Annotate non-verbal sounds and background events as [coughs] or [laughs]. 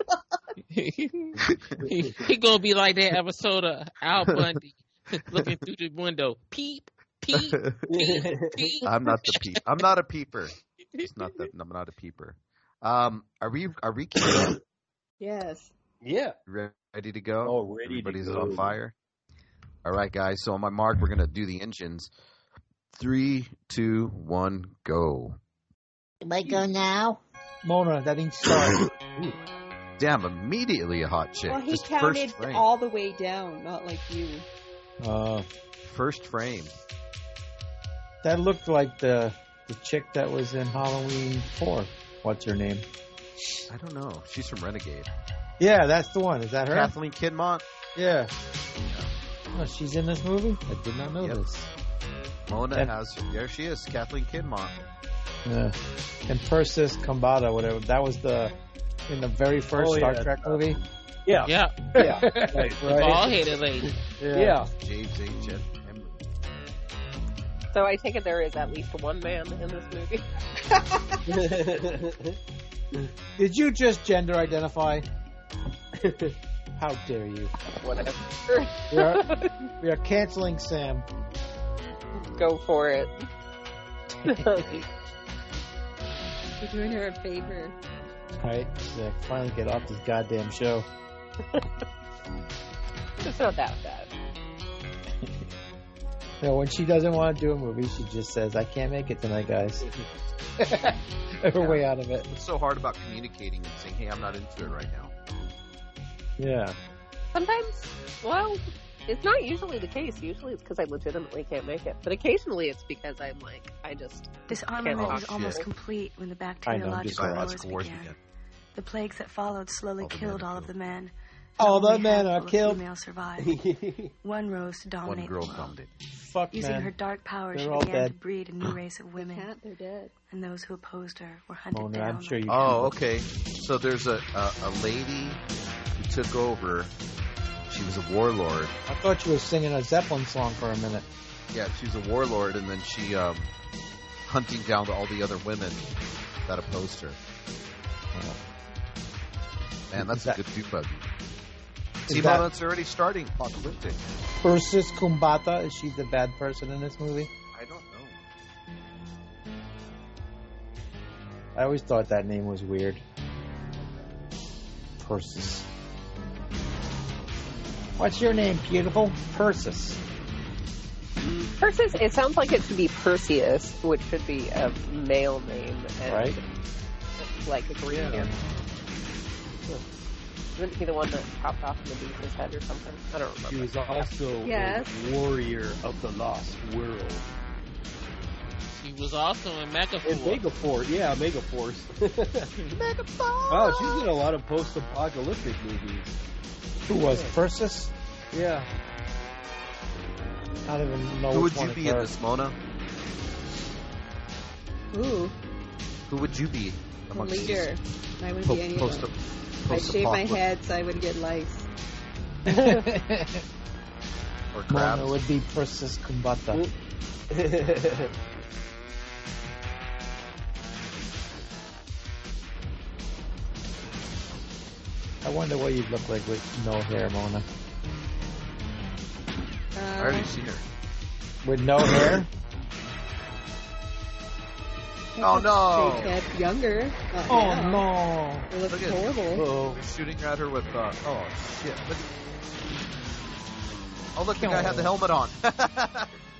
he, [laughs] he gonna be like that episode of Al Bundy looking through the window. Peep, peep, peep, peep. I'm not the peep. I'm not a peeper. It's not that I'm not a peeper. Um, are we are [coughs] we queued up? yes. yeah. Re- ready to go? Oh, ready to Everybody's go. on fire. All right, guys. So on my mark, we're gonna do the engines. Three, two, one, go. Am I go now? Mona, that means start. [coughs] damn, immediately a hot chick. Well, he Just counted first frame. all the way down, not like you. Uh, first frame. That looked like the the chick that was in Halloween Four. What's her name? I don't know. She's from Renegade. Yeah, that's the one. Is that her? Kathleen Kidmont. Yeah. Oh, she's in this movie. I did not know Yep. this. Mona And- has. There she is, Kathleen Kidmont. Yeah. And Persis Kambata, whatever. That was the in the very first Oh, Star yeah. Trek movie. Yeah. Yeah. [laughs] Yeah. Ball headed lady. Yeah. James H. Ed Emery. So I take it there is at least one man in this movie. [laughs] Did you just [laughs] gender identify? How dare you? Whatever. [laughs] We are, we are canceling Sam. Go for it. You're doing her a favor. Alright, so I finally get off this goddamn show. it's not that bad. You know, when she doesn't want to do a movie, she just says, I can't make it tonight, guys. We're way out of it. What's so hard about communicating and saying, "Hey, I'm not into it right now"? Yeah. Sometimes, well, it's not usually the case. Usually it's because I legitimately can't make it. But occasionally it's because I'm like, I just. This can't armament talk was to almost people. complete when the I know, just bacteriological wars biological wars began. The plagues that followed slowly killed all of the men. All the Only a men are handful of killed. Females [laughs] survived. One rose to dominate One girl the world. dumbed it. Fuck, Using man. her dark powers, They're she all began to dead. breed [clears throat] a new race of women. they're dead. And those who opposed her were hunted Mona, down. I'm sure you Oh, okay. So there's a, a, a lady who took over. She was a warlord. I thought you were singing a Zeppelin song for a minute. Yeah, she was a warlord, and then she um, hunting down all the other women that opposed her. Man, that's a good few buggy. Is See, that- Mona, it's already starting apocalyptic. Ursus Kumbata, is she the bad person in this movie? I don't know. I always thought that name was weird. Persis. What's your name, beautiful? Persis. Perseus, it sounds like it should be Perseus, which should be a male name. And Right? Like a Greek name. Isn't he the one that popped off in the beast's head or something? I don't She remember. was also a Yes. warrior of the lost world. She was also in And Megaforce. Megaforce, yeah, Megaforce. [laughs] Wow, she's in a lot of post-apocalyptic movies. Who was Persis? Yeah. I don't even know Who which would you one be it in was. this, Mona? Ooh, Who would you be the amongst leader. these I wouldn't po- be any post of them. I post shave my head so I wouldn't get [laughs] Uh, lice. or crabs? Mona would be Persis [laughs] Kumbata. I wonder what you'd look like with no hair, Mona. I Uh, already seen her. With [laughs] no hair? Oh no! Shaved head younger. Uh, not now. Oh, no! It looks Look at- horrible. Oh, They're shooting at her with. Uh, oh shit! Look. Oh look, the guy had the helmet on.